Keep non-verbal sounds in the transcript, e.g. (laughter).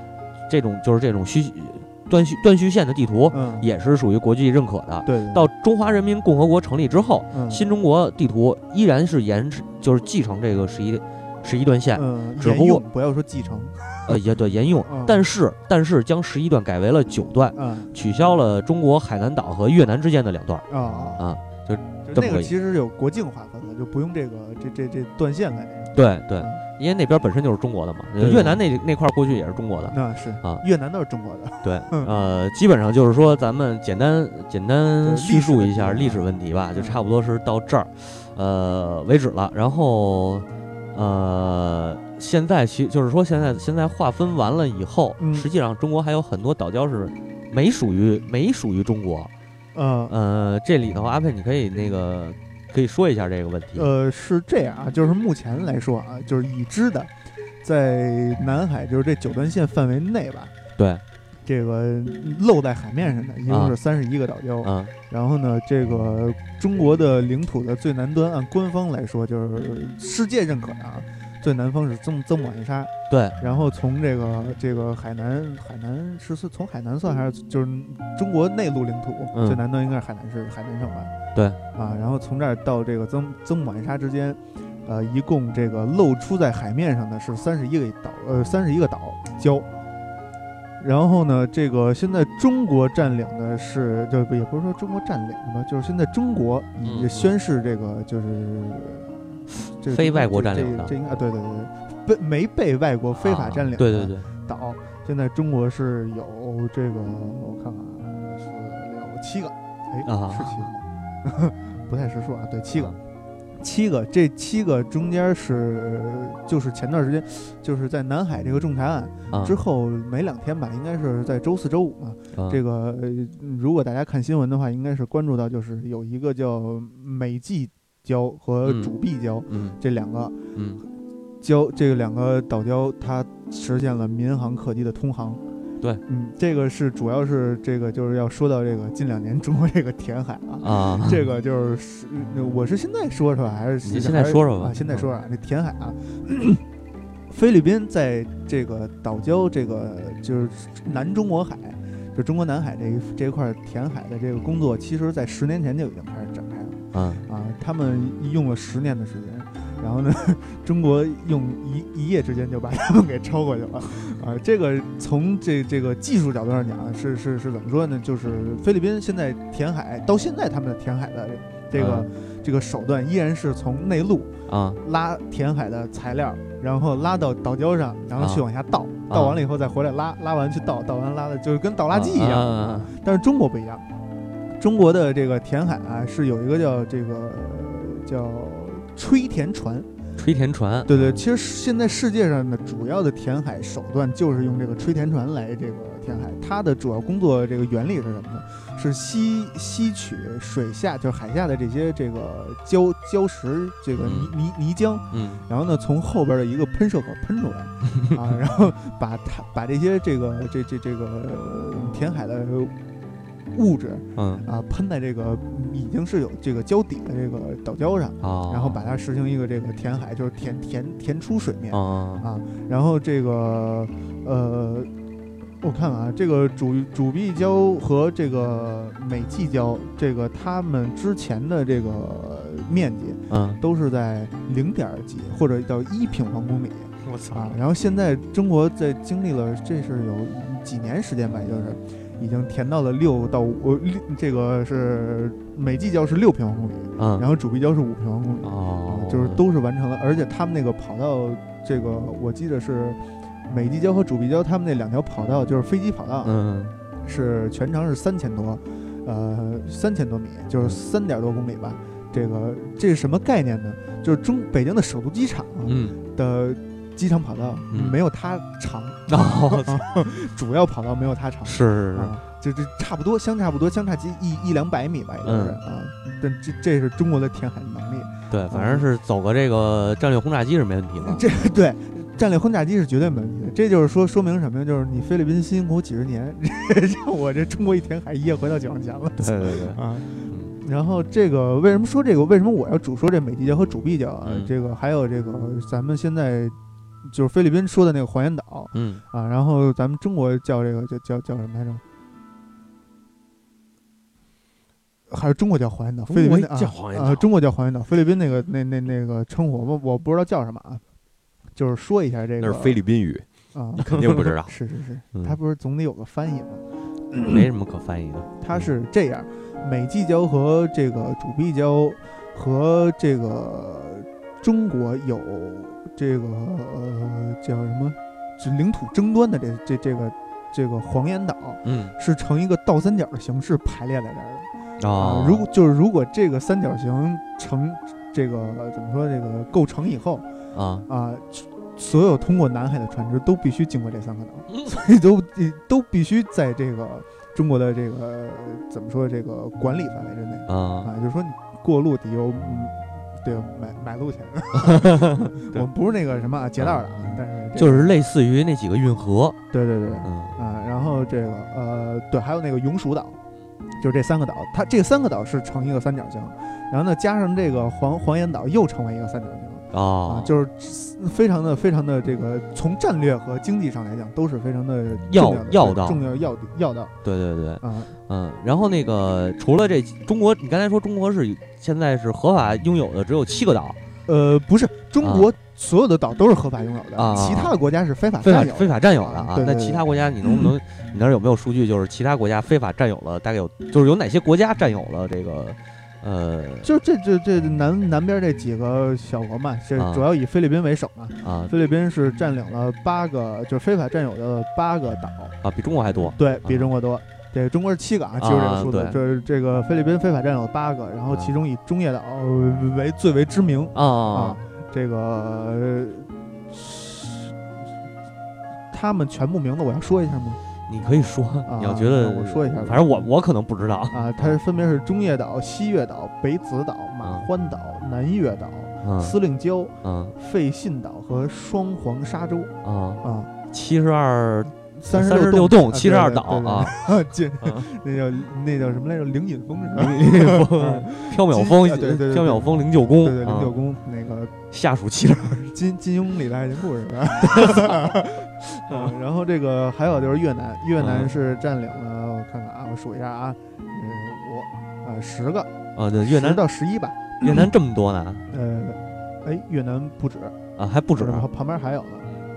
这种就是这种虚断续断续线的地图，也是属于国际认可的。对，到中华人民共和国成立之后，新中国地图依然是沿就是继承这个十一十一段线，只不过不要说继承，呃，也对沿用，但是但是将十一段改为了九段，取消了中国海南岛和越南之间的两段。啊。啊，就那个其实有国境划分了，就不用这个这这这断线了。对对。因为那边本身就是中国的嘛，越南那那块过去也是中国的，那是啊，越南都是中国的。对，(laughs) 呃，基本上就是说，咱们简单简单叙述一下历史问题吧，就差不多是到这儿，呃为止了。然后，呃，现在其就是说，现在现在划分完了以后，实际上中国还有很多岛礁是没属于没属于中国。嗯呃，这里头阿佩你可以那个。可以说一下这个问题。呃，是这样啊，就是目前来说啊，就是已知的，在南海就是这九段线范围内吧。对，这个露在海面上的一共是三十一个岛礁。嗯。然后呢，这个中国的领土的最南端，按官方来说就是世界认可的啊，最南方是曾曾母暗沙。对。然后从这个这个海南，海南是是从海南算还是就是中国内陆领土最南端应该是海南市海南省吧？对啊，然后从这儿到这个曾曾母暗沙之间，呃，一共这个露出在海面上的是三十一个岛，呃，三十一个岛礁。然后呢，这个现在中国占领的是，就也不是说中国占领的吧，就是现在中国也宣示这个就是，非外国占领的，这应该对对对，被没被外国非法占领，对对对，岛现在中国是有这个，我看看啊，是有七个，哎，是七个，(laughs) 不太识数啊，对，七个。七个，这七个中间是就是前段时间，就是在南海这个仲裁案之后没两天吧，应该是在周四周五嘛。这个如果大家看新闻的话，应该是关注到就是有一个叫美济礁和主壁礁这两个礁，这个两个岛礁它实现了民航客机的通航。对，嗯，这个是主要是这个就是要说到这个近两年中国这个填海啊，啊，这个就是我是现在说说还是你现在说说吧，现在说说啊这填海啊，(clears throat) 菲律宾在这个岛礁这个就是南中国海，就中国南海这一这一块填海的这个工作，其实在十年前就已经开始展开了，啊啊，他们用了十年的时间。然后呢，中国用一一夜之间就把他们给超过去了，啊，这个从这这个技术角度上讲，是是是怎么说呢？就是菲律宾现在填海到现在，他们的填海的这个这个手段依然是从内陆啊拉填海的材料，然后拉到岛礁上，然后去往下倒，倒完了以后再回来拉，拉完去倒，倒完拉的就是跟倒垃圾一样。但是中国不一样，中国的这个填海啊是有一个叫这个叫。吹填船，吹填船，对对，其实现在世界上的主要的填海手段就是用这个吹填船来这个填海。它的主要工作这个原理是什么呢？是吸吸取水下就是海下的这些这个礁礁石这个泥泥泥浆，嗯，然后呢从后边的一个喷射口喷出来 (laughs) 啊，然后把它把这些这个这这这个填海的。物质，嗯。啊，喷在这个已经是有这个胶底的这个岛礁上啊，然后把它实行一个这个填海，就是填填填出水面啊啊，然后这个呃，我看看啊，这个主主壁礁和这个美济礁，这个他们之前的这个面积，嗯，都是在零点几或者到一平方公里，我操，然后现在中国在经历了这是有几年时间吧，就是。已经填到了六到五，六这个是美济礁是六平方公里，嗯，然后主碧礁是五平方公里，哦，就是都是完成了，而且他们那个跑道，这个我记得是美济礁和主碧礁他们那两条跑道就是飞机跑道，嗯，是全长是三千多，呃，三千多米，就是三点多公里吧，这个这是什么概念呢？就是中北京的首都机场，嗯的。机场跑道没有它长，(laughs) (laughs) 主要跑道没有它长，是是是，就这差不多，相差不多，相差几一一两百米吧，也就是啊。但这这是中国的填海能力，对，反正是走个这个战略轰炸机是没问题的。(laughs) 这对战略轰炸机是绝对没问题的。这就是说说明什么呀？就是你菲律宾辛辛苦苦几十年，让我这中国一填海一夜回到解放前了。对对对啊。然后这个为什么说这个？为什么我要主说这美济礁和主碧礁啊？这个还有这个咱们现在。就是菲律宾说的那个黄岩岛，嗯啊，然后咱们中国叫这个叫叫叫什么来着？还是中国叫黄岩岛？菲律宾叫黄岩岛，中国叫黄岩岛。菲律宾那个那那那个称呼，我我不知道叫什么啊。就是说一下这个，那是菲律宾语啊，你肯定不知道。(laughs) 是是是，他不是总得有个翻译吗？没什么可翻译的。他是这样：美济礁和这个主碧礁和这个中国有。这个呃叫什么？是领土争端的这这这个这个黄岩岛，嗯，是呈一个倒三角的形式排列在这儿的啊。如果就是如果这个三角形成这个怎么说？这个构成以后啊啊，所有通过南海的船只都必须经过这三个岛，(laughs) 所以都都必须在这个中国的这个怎么说？这个管理范围之内啊啊，就是说你过路得有。对，买买路钱，(laughs) 我们不是那个什么劫道的啊，但是就是类似于那几个运河，对对对，嗯啊，然后这个呃，对，还有那个永暑岛，就是这三个岛，它这三个岛是成一个三角形，然后呢加上这个黄黄岩岛又成为一个三角形。啊，就是非常的、非常的这个，从战略和经济上来讲，都是非常的要要道，重要要要道。对对对，嗯嗯。然后那个除了这中国，你刚才说中国是现在是合法拥有的只有七个岛，呃，不是，中国所有的岛都是合法拥有的，其他的国家是非法非法非法占有的啊。那其他国家你能不能，你那儿有没有数据？就是其他国家非法占有了，大概有，就是有哪些国家占有了这个？呃，就这这这南南边这几个小国嘛，这主要以菲律宾为首嘛。啊，菲律宾是占领了八个，就是非法占有的八个岛啊，比中国还多。对比中国多，这中国是七个啊，记住这个数字。这这个菲律宾非法占有八个，然后其中以中业岛为最为知名啊啊，这个他们全部名字我要说一下吗？你可以说，你要觉得我说一下，反正我我可能不知道啊。它分别是中业岛、西月岛、北子岛、马欢岛、南月岛、司令礁、费信岛和双黄沙洲啊啊，七十二。三十六洞，七十二岛啊，进 (laughs) 那叫那叫什么来着？灵隐峰是吧？灵隐峰，(laughs) 缥缈峰，对对，缥缈峰灵鹫宫，对对，灵鹫宫那个下属七十二，(laughs) 金金庸里的爱情故事然后这个还有就是越南，越南是占领了，我看看啊，我数一下啊，嗯，五啊十个啊，对，越南到十一吧，越南这么多呢？呃，哎，越南不止啊，还不止，旁边还有呢。